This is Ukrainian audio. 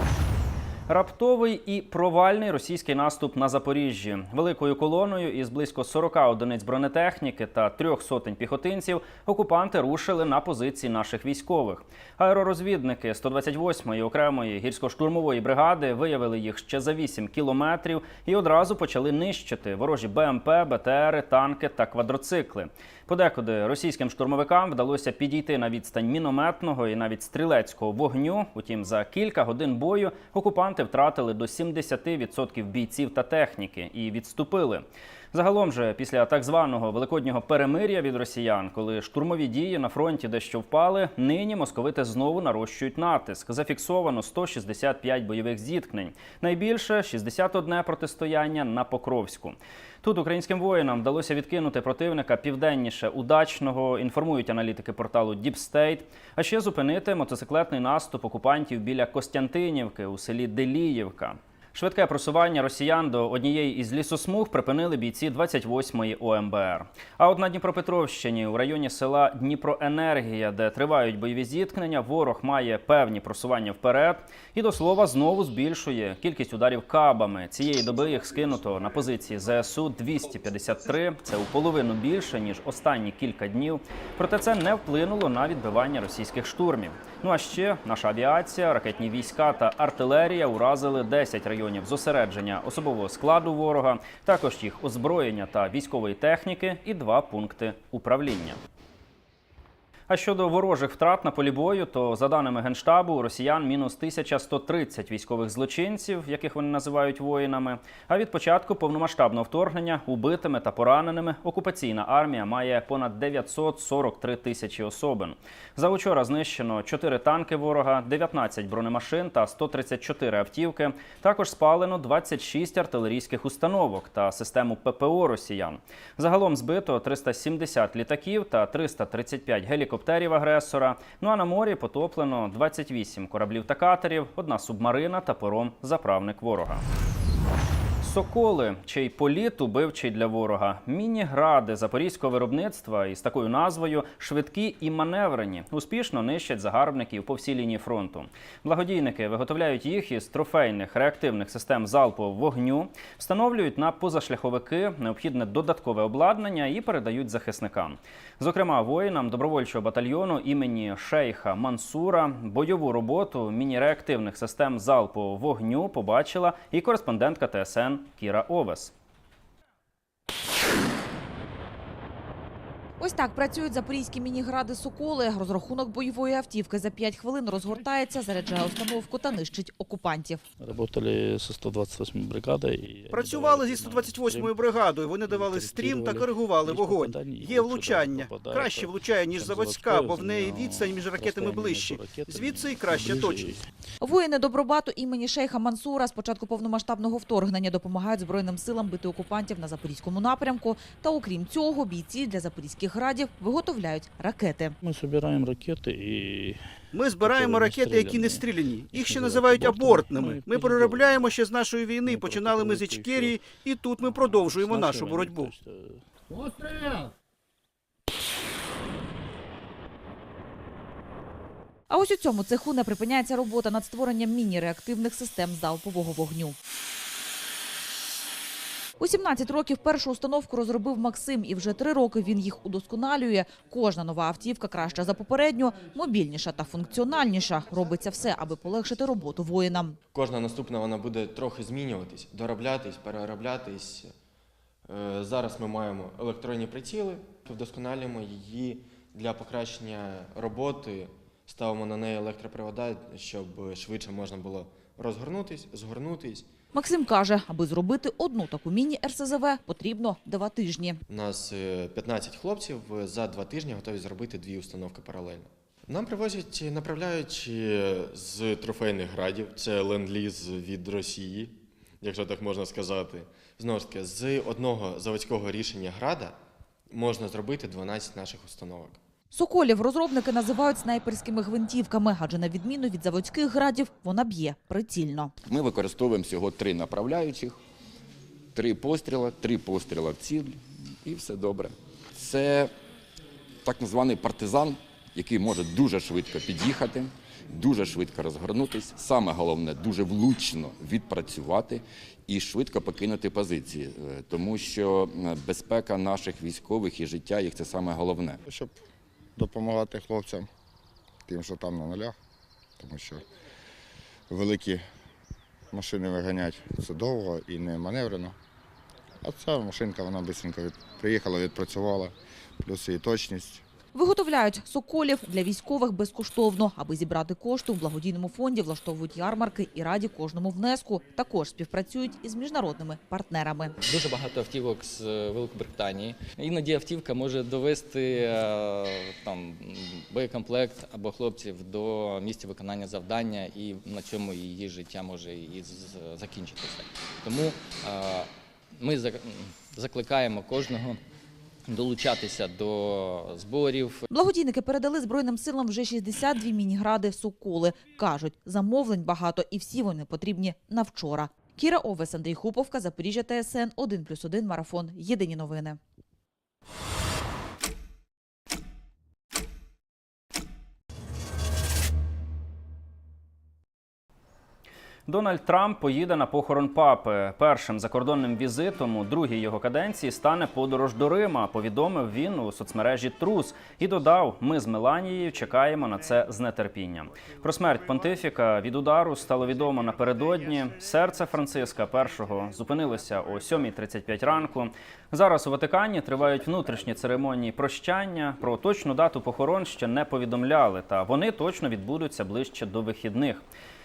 Раптовий і провальний російський наступ на Запоріжжі великою колоною із близько 40 одиниць бронетехніки та трьох сотень піхотинців окупанти рушили на позиції наших військових. Аеророзвідники 128-ї окремої гірсько-штурмової бригади виявили їх ще за 8 кілометрів і одразу почали нищити ворожі БМП, БТРи, танки та квадроцикли. Подекуди російським штурмовикам вдалося підійти на відстань мінометного і навіть стрілецького вогню. Утім, за кілька годин бою окупанти втратили до 70% бійців та техніки і відступили. Загалом же, після так званого великоднього перемир'я від росіян, коли штурмові дії на фронті дещо впали, нині московити знову нарощують натиск. Зафіксовано 165 бойових зіткнень. Найбільше 61 протистояння на Покровську. Тут українським воїнам вдалося відкинути противника південніше удачного, інформують аналітики порталу Deep State, а ще зупинити мотоциклетний наступ окупантів біля Костянтинівки у селі Деліївка. Швидке просування росіян до однієї із лісосмуг припинили бійці 28-ї ОМБР. А от на Дніпропетровщині, у районі села Дніпроенергія, де тривають бойові зіткнення, ворог має певні просування вперед і до слова знову збільшує кількість ударів кабами. Цієї доби їх скинуто на позиції ЗСУ 253. Це у половину більше ніж останні кілька днів. Проте це не вплинуло на відбивання російських штурмів. Ну а ще наша авіація, ракетні війська та артилерія уразили 10 районів зосередження особового складу ворога, також їх озброєння та військової техніки і два пункти управління. А щодо ворожих втрат на полі бою, то за даними генштабу, росіян мінус 1130 військових злочинців, яких вони називають воїнами. А від початку повномасштабного вторгнення убитими та пораненими окупаційна армія має понад 943 тисячі особин. За учора знищено 4 танки ворога, 19 бронемашин та 134 автівки. Також спалено 26 артилерійських установок та систему ППО росіян. Загалом збито 370 літаків та 335 гелікоптерів агресора. Ну а на морі потоплено 28 кораблів та катерів, одна субмарина та пором заправник ворога. Соколи, чий політ убивчий для ворога, міні-гради запорізького виробництва із такою назвою швидкі і маневрені успішно нищать загарбників по всій лінії фронту. Благодійники виготовляють їх із трофейних реактивних систем залпового вогню, встановлюють на позашляховики необхідне додаткове обладнання і передають захисникам. Зокрема, воїнам добровольчого батальйону імені Шейха Мансура бойову роботу міні-реактивних систем залпового вогню побачила і кореспондентка ТСН Кіра Овес. Ось так працюють запорізькі мінігради Соколи. Розрахунок бойової автівки за 5 хвилин розгортається, заряджає установку та нищить окупантів. Работали со 128 бригадою. Працювали зі давали 128-ю бригадою. Вони давали стрім та коригували вогонь. Є влучання. Краще влучає, ніж заводська, бо в неї відстань між ракетами ближче. Звідси і краще точність. Воїни Добробату імені Шейха Мансура з початку повномасштабного вторгнення допомагають Збройним силам бити окупантів на запорізькому напрямку. Та окрім цього, бійці для запорізьких градів виготовляють ракети. Ми збираємо ракети і Ми збираємо ракети, які не стріляні. Їх ще називають абортними. Ми переробляємо ще з нашої війни. Починали ми з Ічкерії, і тут ми продовжуємо нашу боротьбу. А ось у цьому цеху не припиняється робота над створенням міні-реактивних систем залпового вогню. У 17 років першу установку розробив Максим, і вже три роки він їх удосконалює. Кожна нова автівка краща за попередню, мобільніша та функціональніша. Робиться все, аби полегшити роботу воїнам. Кожна наступна вона буде трохи змінюватись, дороблятись, перероблятись. Е, Зараз ми маємо електронні приціли, вдосконалюємо її для покращення роботи, ставимо на неї електропривода, щоб швидше можна було розгорнутись, згорнутись. Максим каже, аби зробити одну таку міні-РСЗВ, потрібно два тижні. У нас е, 15 хлопців е, за два тижні готові зробити дві установки паралельно. Нам привозять, е, направляють е, з трофейних градів, це ленд-ліз від Росії, якщо так можна сказати. Знову ж таки, з одного заводського рішення града можна зробити 12 наших установок. Соколів розробники називають снайперськими гвинтівками, адже на відміну від заводських градів вона б'є прицільно. Ми використовуємо всього три направляючих, три постріла, три постріла в ціль і все добре. Це так званий партизан, який може дуже швидко під'їхати, дуже швидко розгорнутися. Саме головне дуже влучно відпрацювати і швидко покинути позиції, Е, тому що е, безпека наших військових і життя їх це саме головне. щоб допомагати хлопцям, тим, що там на нулях, тому що великі машини виганять це довго і не маневрено. А ця машинка вона швидко приїхала, відпрацювала, плюс її точність. Виготовляють соколів для військових безкоштовно. Аби зібрати кошти у благодійному фонді, влаштовують ярмарки і раді кожному внеску. Також співпрацюють із міжнародними партнерами. Дуже багато автівок з е, Великобританії. Іноді автівка може довести е, там боєкомплект або хлопців до місця виконання завдання, і на цьому її життя може і закінчитися. Тому е, ми закликаємо кожного долучатися до зборів, Благодійники передали Збройним силам вже 62 мінігради «Соколи». Кажуть, замовлень багато і всі вони потрібні на вчора. Кіра Овес, Андрій Хуповка, Запоріжжя ТСН, 1+,1 Марафон. Єдині новини. Дональд Трамп поїде на похорон папи. Першим закордонним візитом у другій його каденції стане подорож до Рима. Повідомив він у соцмережі Трус і додав: Ми з Меланією чекаємо на це з нетерпінням. Про смерть понтифіка від удару стало відомо напередодні. Серце Франциска І зупинилося о 7.35 ранку. Зараз у Ватикані тривають внутрішні церемонії прощання. Про точну дату похорон ще не повідомляли, та вони точно відбудуться ближче до вихідних.